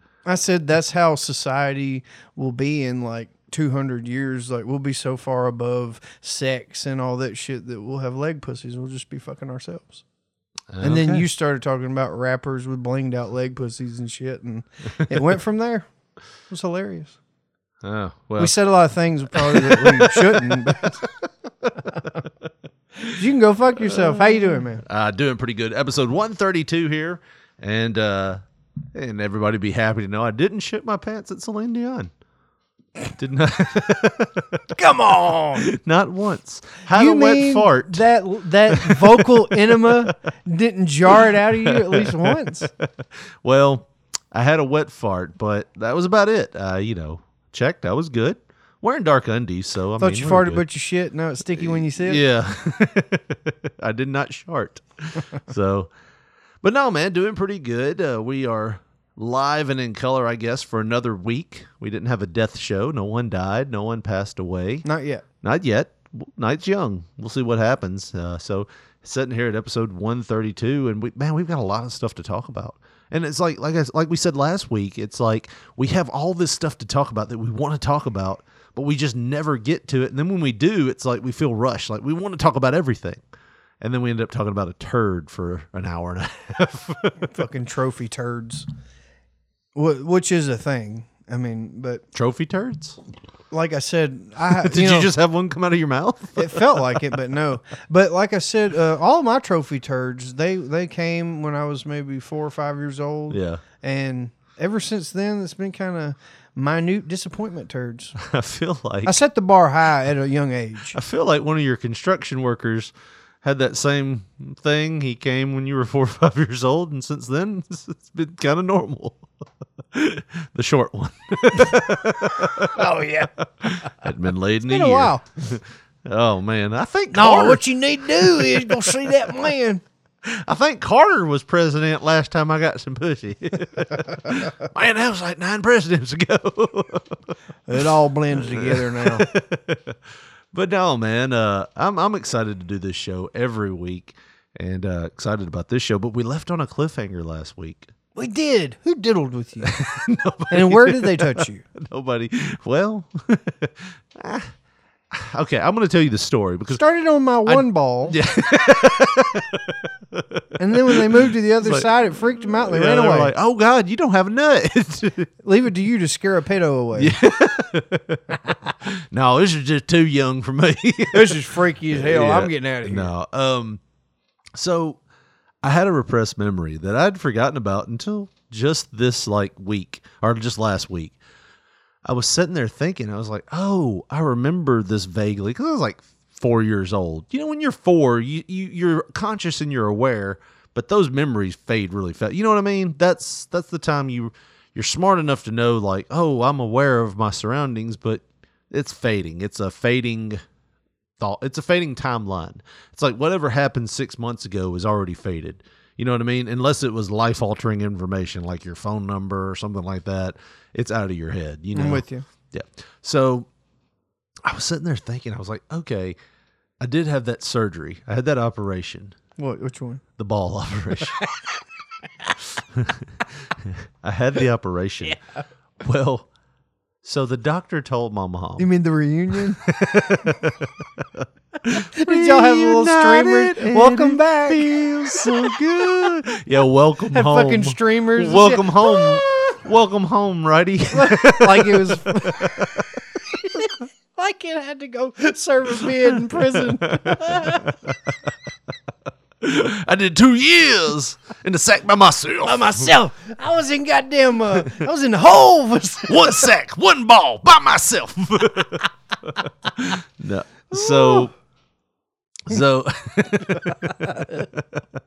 I said that's how society will be in like 200 years. Like we'll be so far above sex and all that shit that we'll have leg pussies. We'll just be fucking ourselves. And then Okay. you started talking about rappers with blinged out leg pussies and shit, and it went from there. It was hilarious. Oh, well. We said a lot of things probably that we shouldn't. But you can go fuck yourself. How you doing, man? uh, doing pretty good. Episode 132 here. And uh, and everybody be happy to know I didn't shit my pants at Celine Dion. Did not. Come on. not once. Had a wet fart. that that vocal enema didn't jar it out of you at least once? well, I had a wet fart, but that was about it. Uh, you know, checked. I was good. Wearing dark undies, so I Thought mean, you we were farted, good. but you shit. Now it's sticky when you sit. Yeah. I did not shart. so, but no, man, doing pretty good. Uh, we are live and in color, I guess, for another week. We didn't have a death show. No one died. No one passed away. Not yet. Not yet. W- Night's young. We'll see what happens. Uh, so, sitting here at episode 132, and we, man, we've got a lot of stuff to talk about. And it's like, like, I, like we said last week, it's like we have all this stuff to talk about that we want to talk about, but we just never get to it. And then when we do, it's like we feel rushed. Like we want to talk about everything. And then we end up talking about a turd for an hour and a half. Fucking trophy turds. Wh- Which is a thing. I mean, but Trophy turds? like I said, I Did you, know, just have one come out of your mouth? it felt like it, but no. But like I said, uh, all my trophy turds they they came when I was maybe four or five years old. yeah. and ever since then, it's been kind of minute disappointment turds. I feel like. I set the bar high at a young age. I feel like one of your construction workers had that same thing. He came when you were four or five years old, and since then it's it's been kind of normal. the short one Oh yeah, hadn't been laid in been a a year. while. Oh man, I think No, Carter, what you need to do is go see that man. I think Carter was president last time I got some pussy. man, that was like nine presidents ago. It all blends together now. But no, man, uh, I'm I'm excited to do this show every week, and uh, excited about this show. But we left on a cliffhanger last week. We did. Who diddled with you? and where did they touch you? Nobody. Well, ah, Okay, I'm going to tell you the story because Started on my one ball. Yeah. and then when they moved to the other like- side, it freaked them out. They Yeah, ran they were away. like, "Oh God, you don't have a nut." Leave it to you to scare a pedo away. no, this is just too young for me. This is freaky as hell. Yeah. I'm getting out of here. No. Um so I had a repressed memory that I'd forgotten about until just this like week or just last week. I was sitting there thinking, I was like, oh, I remember this vaguely because I was like four years old. You know, when you're four, you, you you're conscious and you're aware, but those memories fade really fast. You know what I mean? That's that's the time you you're smart enough to know like, oh, I'm aware of my surroundings, but it's fading. It's a fading thought. It's a fading timeline. It's like whatever happened six months ago is already faded. You know what I mean? Unless it was life altering information like your phone number or something like that, it's out of your head. You know, I'm with you. yeah. So I was sitting there thinking, I was like, okay, I did have that surgery. I had that operation, What? Which one? the ball operation. I had the operation. Well, so the doctor told my mom. You mean the reunion? Did y'all have a little Reunited streamer? Welcome and back. feels so good. Yeah, welcome Had home. fucking streamers. and Welcome shit. Ah. home. welcome home, righty. like it was. like it had to go serve a bid in prison. I did two years in the sack by myself. By Myself, I was in goddamn. Uh, I was in the hole. one sack, one ball by myself. no. So so